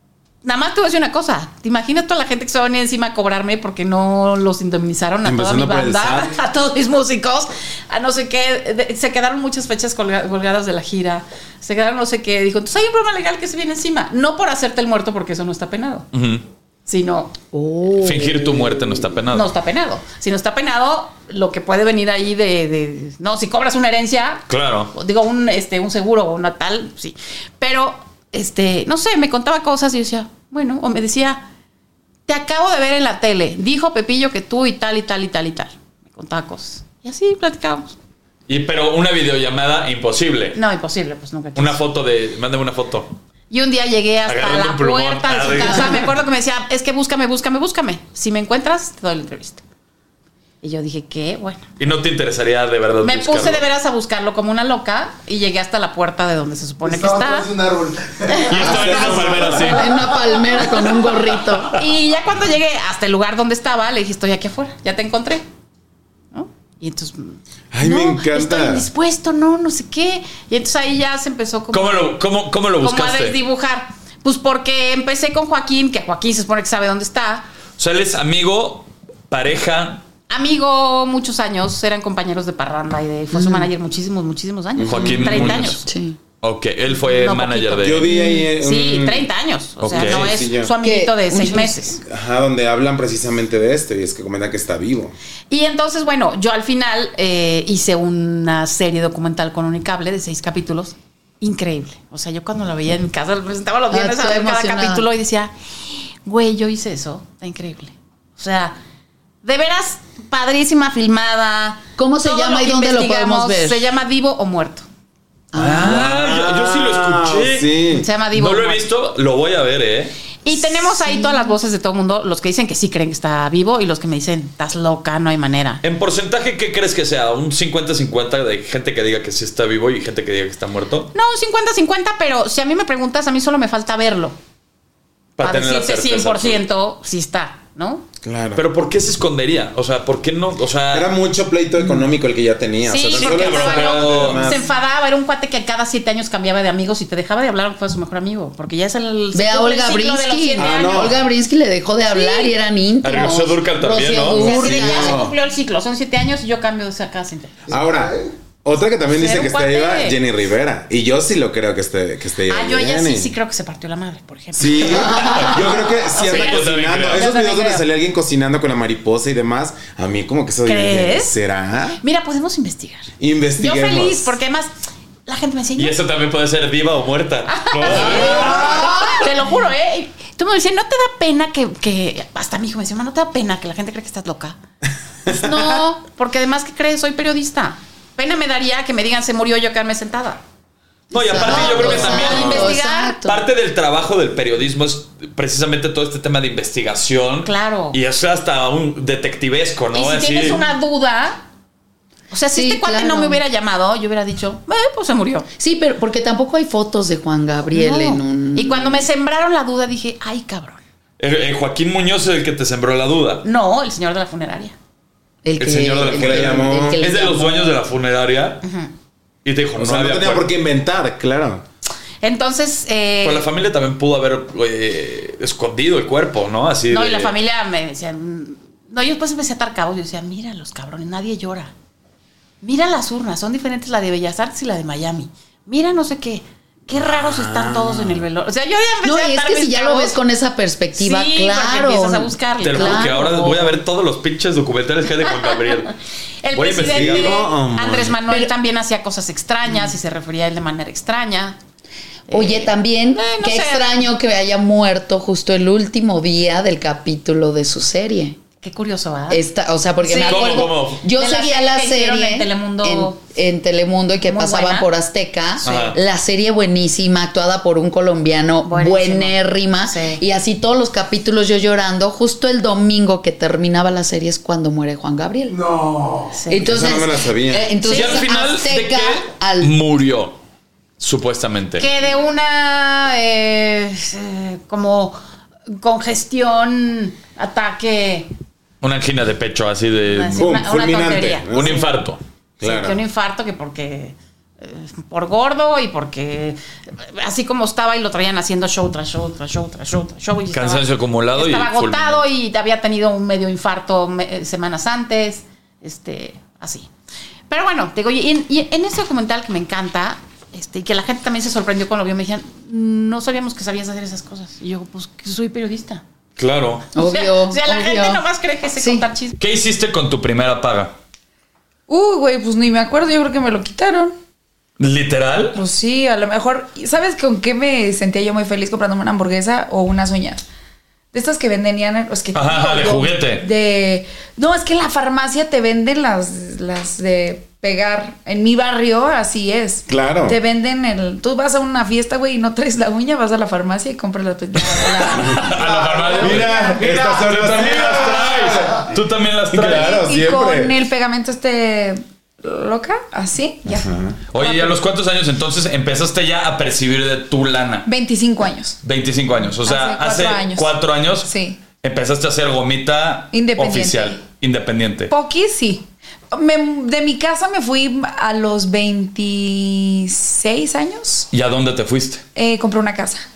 nada más te voy a decir una cosa. ¿Te imaginas toda la gente que se va a venir encima a cobrarme porque no los indemnizaron a toda mi Empezando por el banda, SAT. a todos mis músicos, a no sé qué? De- Se quedaron muchas fechas colga- colgadas de la gira. Se quedaron no sé qué. Dijo, entonces hay un problema legal que se viene encima. No por hacerte el muerto porque eso no está penado, Ujú. sino Fingir tu muerte no está penado. no está penado. Si no está penado, lo que puede venir ahí de, de- no, si cobras una herencia, Claro. digo un este un seguro o una tal, sí. Pero este, no sé, me contaba cosas y yo decía, bueno, o me decía, Te acabo de ver en la tele. Dijo Pepillo que tú y tal y tal y tal y tal. Me contaba cosas. Y así platicábamos. Y, pero una videollamada imposible. No, imposible, pues nunca. quiso. Una foto de. Mándame una foto. Y un día llegué hasta Agarrando la un plumón. puerta de su Ah, casa. sí. Me acuerdo que me decía, es que búscame, búscame, búscame. Si me encuentras, te doy la entrevista. Y yo dije, qué bueno. Y no te interesaría de verdad. Me buscarlo. puse de veras a buscarlo como una loca y llegué hasta la puerta de donde se supone que está. un árbol. Y estaba en una palmera así. Ah, En una palmera con un gorrito. Y ya cuando llegué hasta el lugar donde estaba, le dije, estoy aquí afuera, ya te encontré. ¿No? Y entonces. Ay, me "No, encanta. Estoy indispuesto, no, no sé qué. Y entonces ahí ya se empezó como, ¿Cómo lo, cómo, cómo lo como a buscaste? desdibujar. Pues porque empecé con Joaquín, que Joaquín se supone que sabe dónde está. O sea, él es amigo, pareja. Amigo, muchos años, eran compañeros de parranda y de, fue su manager muchísimos, muchísimos años. Joaquín 30 Muñoz. años. Sí. Ok, él fue No, manager poquito. de. Yo vi ahí. eh, Sí, un- 30 años. O Ok. sea, no Sí, es sí, ya. su amiguito Que de un seis chis- meses. Ajá, donde hablan precisamente de este y es que comenta que está vivo. Y entonces, bueno, yo al final eh, hice una serie documental con Unicable de seis capítulos. Increíble. O sea, yo cuando la veía en mi casa, lo presentaba los Ah, viernes a estoy ver cada emocionada. capítulo y decía, güey, yo hice eso. Está increíble. O sea, de veras, padrísima filmada. ¿Cómo se Todo llama lo y que dónde lo investigamos podemos ver? Se llama Divo o Muerto. Ah, yo, yo sí Ah, lo escuché. Sí. Se llama Divo No o lo he Muerto. visto, lo voy a ver, ¿eh? Y tenemos ahí todas las voces de todo el mundo, los que dicen que sí creen que está vivo y los que me dicen, estás loca, no hay manera. En porcentaje, ¿qué crees que sea? ¿Un 50-50 de gente que diga que sí está vivo y gente que diga que está muerto? No, un 50-50, pero si a mí me preguntas, a mí solo me falta verlo. Para, decirte pues. 100% si está, ¿no? Claro. Pero ¿por qué se escondería? O sea, ¿por qué no? O sea, Era mucho pleito económico el que ya tenía. Sí, o sea, tan porque solo el el suegro abogado y demás. se enfadaba, era un cuate que cada siete años cambiaba de amigos y te dejaba de hablar aunque fuera su mejor amigo, porque ya es el, Ve se a cumple el Olga ciclo de los Brinsky. siete Ah, años. no. Olga Brinsky le dejó de hablar y eran íntimos. A Rocío Dúrcal también, Rocío ¿no? Así de, Dúrcal. ya se no. cumplió el ciclo, son siete años y yo cambio de esa casa. Ahora, otra que Ser también dice un que está cuate. viva, Jenny Rivera. Y yo sí lo creo que esté, que esté viva. Ah, yo ella sí, Jenny. sí creo que se partió la madre, por ejemplo. ¿eh? Sí, yo creo que si O sea, yo anda también creo. cocinando. Yo Esos también videos donde creo. sale alguien cocinando con la mariposa y demás, a mí como que eso ¿Crees? ¿Será? Mira, podemos investigar. Yo Investiguemos. feliz, porque además la gente me decía, y "No, eso también puede ser viva o muerta. ¿no? Te lo juro, ¿eh? Tú me dices, ¿no te da pena que, que- Hasta mi hijo me dice, "Ma, ¿no te da pena que la gente cree que estás loca? Pues, no, porque además, ¿qué crees? Soy periodista. Pena me daría que me digan, se murió yo quedarme sentada. No, y aparte yo creo que Exacto, también... investigar. exacto. Parte del trabajo del periodismo es precisamente todo este tema de investigación. Claro. Y es hasta un detectivesco, ¿no? y si Así. tienes una duda... O sea, si Sí, este cuate claro. no me hubiera llamado, yo hubiera dicho, "Eh, pues se murió. Sí, pero porque tampoco hay fotos de Juan Gabriel No. en un. Y cuando me sembraron la duda, dije, ay, cabrón. El- el Eh, Joaquín Muñoz es el que te sembró la duda. No, el señor de la funeraria. el señor de la el que le llamó. el que le Es de los llamó. dueños de la funeraria. Y te dijo, no, O sea, no había tenía acuerdo. por qué inventar, claro. Entonces... eh, Pero Pues la familia también pudo haber eh, escondido el cuerpo, ¿no? Así No, de- y la familia me decían. No, yo después empecé a atar cabos. Yo decía, mira los cabrones, nadie llora. Mira las urnas, son diferentes la de Bellas Artes y la de Miami. Mira no sé qué. Qué raros están todos en el velorio. O sea, yo ya No, empecé a y es atar que mis si ya lo cabos. ves con esa perspectiva, Sí, porque claro. empiezas a buscarle, Te lo juro que claro. ahora voy a ver todos los pinches documentales que hay de Juan Gabriel. El voy a presidente investigar. um, investigarlo. Andrés Manuel también hacía cosas Mm. extrañas y se refería a él de manera extraña. Oye, también, eh, no qué sé. extraño que haya muerto justo el último día del capítulo de su serie. Qué curioso, ¿verdad? Esta, o sea, porque Ah. Sí. me ¿Cómo, acuerdo. cómo? Yo De la seguía serie la que hicieron serie en Telemundo. en- en Telemundo y que Muy pasaban buena. por Azteca. Sí. La serie buenísima, actuada por un colombiano Buenísimo. buenérrima. Sí. Y así todos los capítulos yo llorando. Justo el domingo que terminaba la serie es cuando muere Juan Gabriel. No. Sí. Entonces, Esa no me la sabía. eh, entonces y al final, ¿de Azteca qué al murió? Supuestamente. que de una eh, eh, como congestión, ataque, Una angina de pecho, así de. Ah, así, Boom, una, una fulminante. tontería. Un infarto. Sí, Claro. que un infarto que porque eh, por gordo y porque eh, así como estaba y lo traían haciendo show tras show tras show tras show tras show y estaba- Cansancio acumulado y estaba agotado fulminante. y había tenido un medio infarto me- eh, semanas antes este así pero bueno te digo y en, y en ese documental que me encanta este, y que la gente también se sorprendió cuando lo vio me dijeron no sabíamos que sabías hacer esas cosas y yo pues que soy periodista Claro. O sea- Obvio. o sea, la obvio. gente nomás cree que se Sí. contar chismes ¿Qué hiciste con tu primera paga? Uy, güey, pues ni me acuerdo, yo creo que me lo quitaron. ¿Literal? Pues sí, a lo mejor. ¿Sabes con qué me sentía yo muy feliz comprándome una hamburguesa o unas uñas? De estas que venden ya en- los que Ajá, de yo- juguete. De no, es que en la farmacia te venden las las de pegar en mi barrio, así es. Claro. Te venden el tú vas a una fiesta, güey, y no traes la uña, vas a la farmacia y compras la, la- A la farmacia. Mira, estas son Tú las también las traes. Tú también las traes. Claro, y siempre. con el pegamento este loca, así, ya. Oye, ¿y a los cuántos años entonces empezaste ya a percibir de tu lana? 25 años. 25 años. O sea, hace Hace cuatro cuatro años, años. Sí. empezaste a hacer gomita Independiente. oficial, independiente. Pocky sí. Me- de mi casa me fui a los 26 años. ¿Y a dónde te fuiste? Eh, compré una casa.